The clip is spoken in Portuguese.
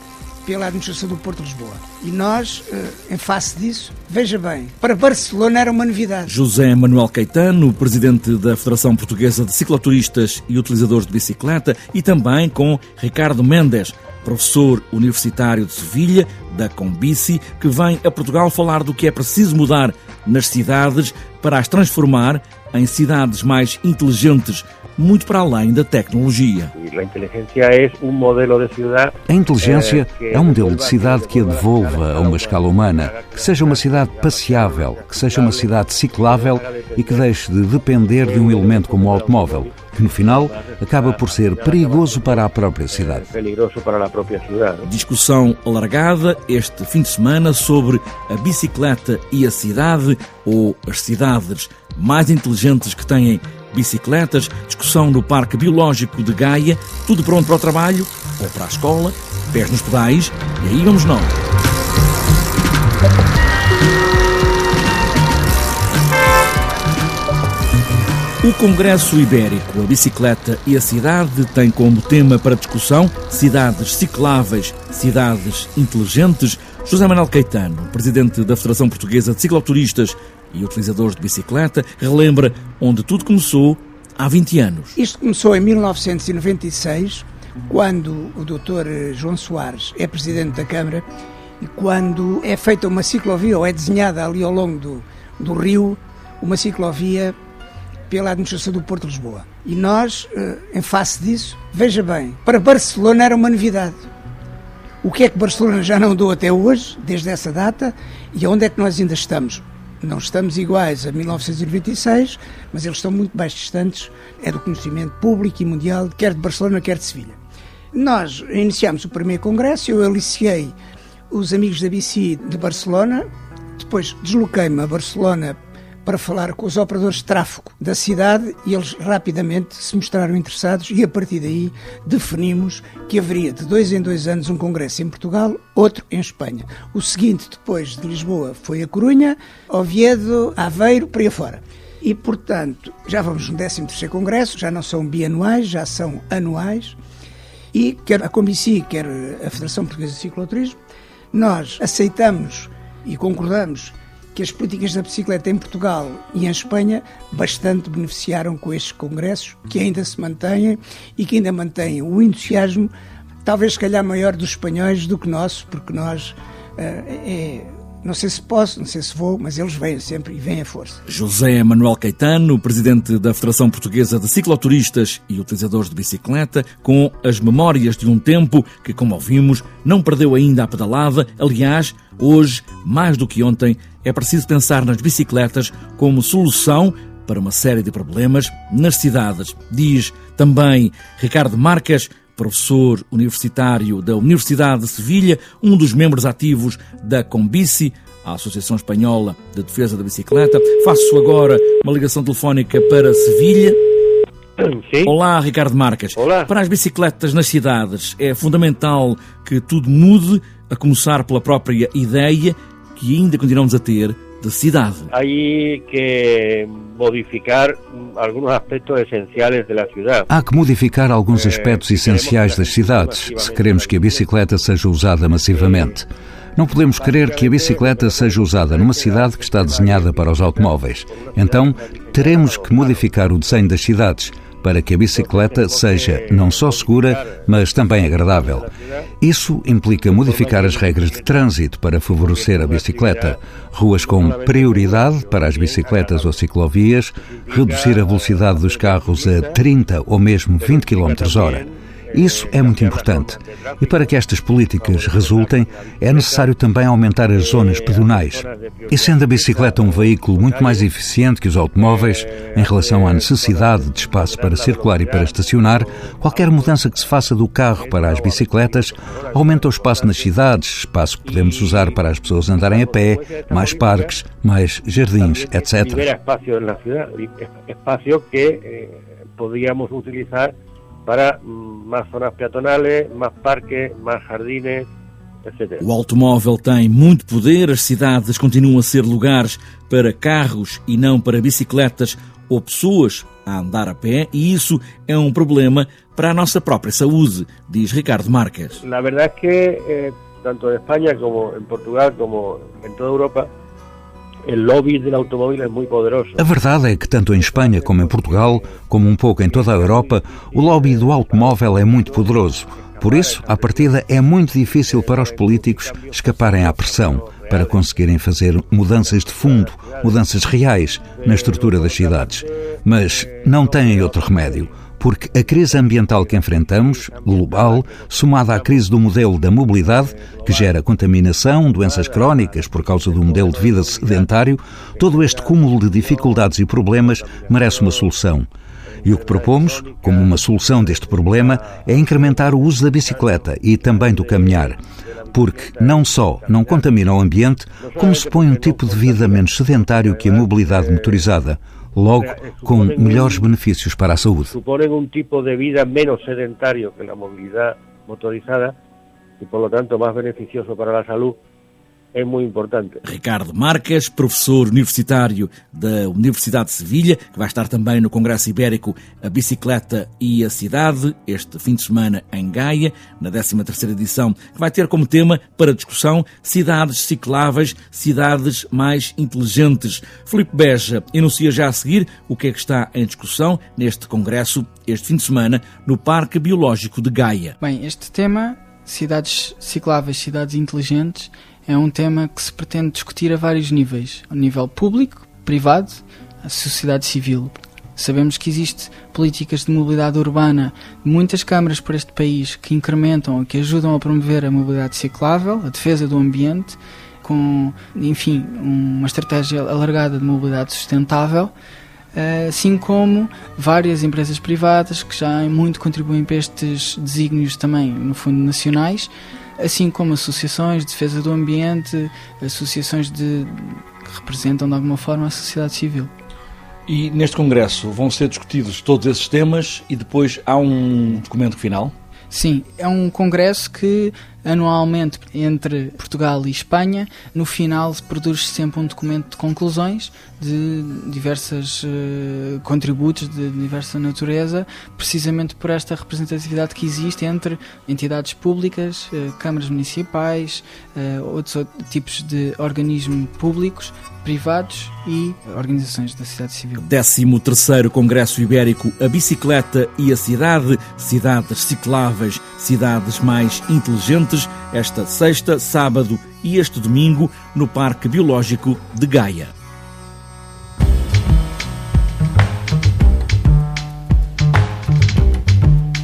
pela administração do Porto de Lisboa. E nós, eh, em face disso, veja bem, para Barcelona era uma novidade. José Manuel Caetano, presidente da Federação Portuguesa de Cicloturistas e Utilizadores de Bicicleta, e também com Ricardo Mendes, professor universitário de Sevilha, da Combici, que vem a Portugal falar do que é preciso mudar nas cidades para as transformar em cidades mais inteligentes, muito para além da tecnologia. A inteligência é um modelo de cidade. A inteligência é um modelo de cidade que a devolva a uma escala humana, que seja uma cidade passeável, que seja uma cidade ciclável e que deixe de depender de um elemento como o automóvel, que no final acaba por ser perigoso para a própria cidade. Peligroso para a própria cidade. Discussão alargada este fim de semana sobre a bicicleta e a cidade ou as cidades mais inteligentes que têm bicicletas, discussão no Parque Biológico de Gaia, tudo pronto para o trabalho ou para a escola, pés nos pedais, e aí vamos nós. O Congresso Ibérico, a Bicicleta e a Cidade tem como tema para discussão cidades cicláveis, cidades inteligentes. José Manuel Caetano, presidente da Federação Portuguesa de Cicloturistas e utilizadores de bicicleta, relembra onde tudo começou há 20 anos. Isto começou em 1996, quando o Dr. João Soares é presidente da Câmara e quando é feita uma ciclovia, ou é desenhada ali ao longo do, do rio, uma ciclovia pela administração do Porto de Lisboa. E nós, eh, em face disso, veja bem, para Barcelona era uma novidade. O que é que Barcelona já não deu até hoje, desde essa data, e onde é que nós ainda estamos? Não estamos iguais a 1996, mas eles estão muito mais distantes, é do conhecimento público e mundial, quer de Barcelona, quer de Sevilha. Nós iniciamos o primeiro congresso, eu aliciei os amigos da BC de Barcelona, depois desloquei-me a Barcelona para falar com os operadores de tráfego da cidade e eles rapidamente se mostraram interessados e a partir daí definimos que haveria de dois em dois anos um congresso em Portugal, outro em Espanha. O seguinte, depois de Lisboa, foi a Corunha, Oviedo, Aveiro, por aí fora. E, portanto, já vamos no 13º Congresso, já não são bianuais, já são anuais. E quer a Comici, quer a Federação Portuguesa de Cicloturismo, nós aceitamos e concordamos que as políticas da bicicleta em Portugal e em Espanha bastante beneficiaram com estes congressos, que ainda se mantêm e que ainda mantêm o entusiasmo, talvez se calhar maior dos espanhóis do que nosso, porque nós uh, é não sei se posso, não sei se vou, mas eles vêm sempre e vêm a força. José Manuel Caetano, presidente da Federação Portuguesa de Cicloturistas e Utilizadores de Bicicleta, com as memórias de um tempo que, como ouvimos, não perdeu ainda a pedalada. Aliás, hoje, mais do que ontem, é preciso pensar nas bicicletas como solução para uma série de problemas nas cidades, diz também Ricardo Marques, professor universitário da Universidade de Sevilha, um dos membros ativos da Combici, a Associação Espanhola de Defesa da Bicicleta. Faço agora uma ligação telefónica para Sevilha. Sim. Olá, Ricardo Marques. Olá. Para as bicicletas nas cidades é fundamental que tudo mude, a começar pela própria ideia que ainda continuamos a ter de cidade. Hay que modificar alguns aspectos essenciais da cidade. Há que modificar alguns aspectos essenciais das cidades, se queremos que a bicicleta seja usada massivamente. Não podemos querer que a bicicleta seja usada numa cidade que está desenhada para os automóveis. Então, teremos que modificar o desenho das cidades para que a bicicleta seja não só segura, mas também agradável. Isso implica modificar as regras de trânsito para favorecer a bicicleta, ruas com prioridade para as bicicletas ou ciclovias, reduzir a velocidade dos carros a 30 ou mesmo 20 km/h. Isso é muito importante. E para que estas políticas resultem, é necessário também aumentar as zonas pedonais. E sendo a bicicleta um veículo muito mais eficiente que os automóveis em relação à necessidade de espaço para circular e para estacionar, qualquer mudança que se faça do carro para as bicicletas aumenta o espaço nas cidades, espaço que podemos usar para as pessoas andarem a pé, mais parques, mais jardins, etc. Eh, podíamos utilizar para mais zonas peatonais, mais parques, mais jardines, etc. O automóvel tem muito poder, as cidades continuam a ser lugares para carros e não para bicicletas ou pessoas a andar a pé, e isso é um problema para a nossa própria saúde, diz Ricardo Marques. Na verdade é que, eh, tanto em Espanha como em Portugal, como em toda a Europa, o lobby do automóvel é muito poderoso. A verdade é que tanto em Espanha como em Portugal, como um pouco em toda a Europa, o lobby do automóvel é muito poderoso. Por isso, à partida, é muito difícil para os políticos escaparem à pressão para conseguirem fazer mudanças de fundo, mudanças reais na estrutura das cidades. Mas não têm outro remédio porque a crise ambiental que enfrentamos, global, somada à crise do modelo da mobilidade, que gera contaminação, doenças crónicas por causa do modelo de vida sedentário, todo este cúmulo de dificuldades e problemas merece uma solução. E o que propomos, como uma solução deste problema, é incrementar o uso da bicicleta e também do caminhar. Porque não só não contamina o ambiente, como se põe um tipo de vida menos sedentário que a mobilidade motorizada logo com melhores benefícios para a saúde. Suponem um tipo de vida menos sedentário que a mobilidade motorizada e, por lo tanto, mais beneficioso para a saúde é muito importante. Ricardo Marques, professor universitário da Universidade de Sevilha, que vai estar também no Congresso Ibérico A Bicicleta e a Cidade, este fim de semana em Gaia, na 13ª edição, que vai ter como tema para discussão cidades cicláveis, cidades mais inteligentes. Filipe Beja enuncia já a seguir o que é que está em discussão neste Congresso, este fim de semana, no Parque Biológico de Gaia. Bem, este tema, cidades cicláveis, cidades inteligentes, é um tema que se pretende discutir a vários níveis: ao nível público, privado, a sociedade civil. Sabemos que existe políticas de mobilidade urbana de muitas câmaras por este país que incrementam, que ajudam a promover a mobilidade ciclável, a defesa do ambiente, com, enfim, uma estratégia alargada de mobilidade sustentável, assim como várias empresas privadas que já muito contribuem para estes desígnios também, no fundo, nacionais, assim como associações de defesa do ambiente, associações de, que representam de alguma forma a sociedade civil. E neste Congresso vão ser discutidos todos esses temas e depois há um documento final? Sim, é um congresso que anualmente entre Portugal e Espanha, no final produz sempre um documento de conclusões de diversos uh, contributos de diversa natureza, precisamente por esta representatividade que existe entre entidades públicas, uh, câmaras municipais, uh, outros tipos de organismos públicos, privados e organizações da sociedade civil. 13º Congresso Ibérico A Bicicleta e a Cidade, cidades cicláveis, cidades mais inteligentes, esta sexta, sábado e este domingo no Parque Biológico de Gaia.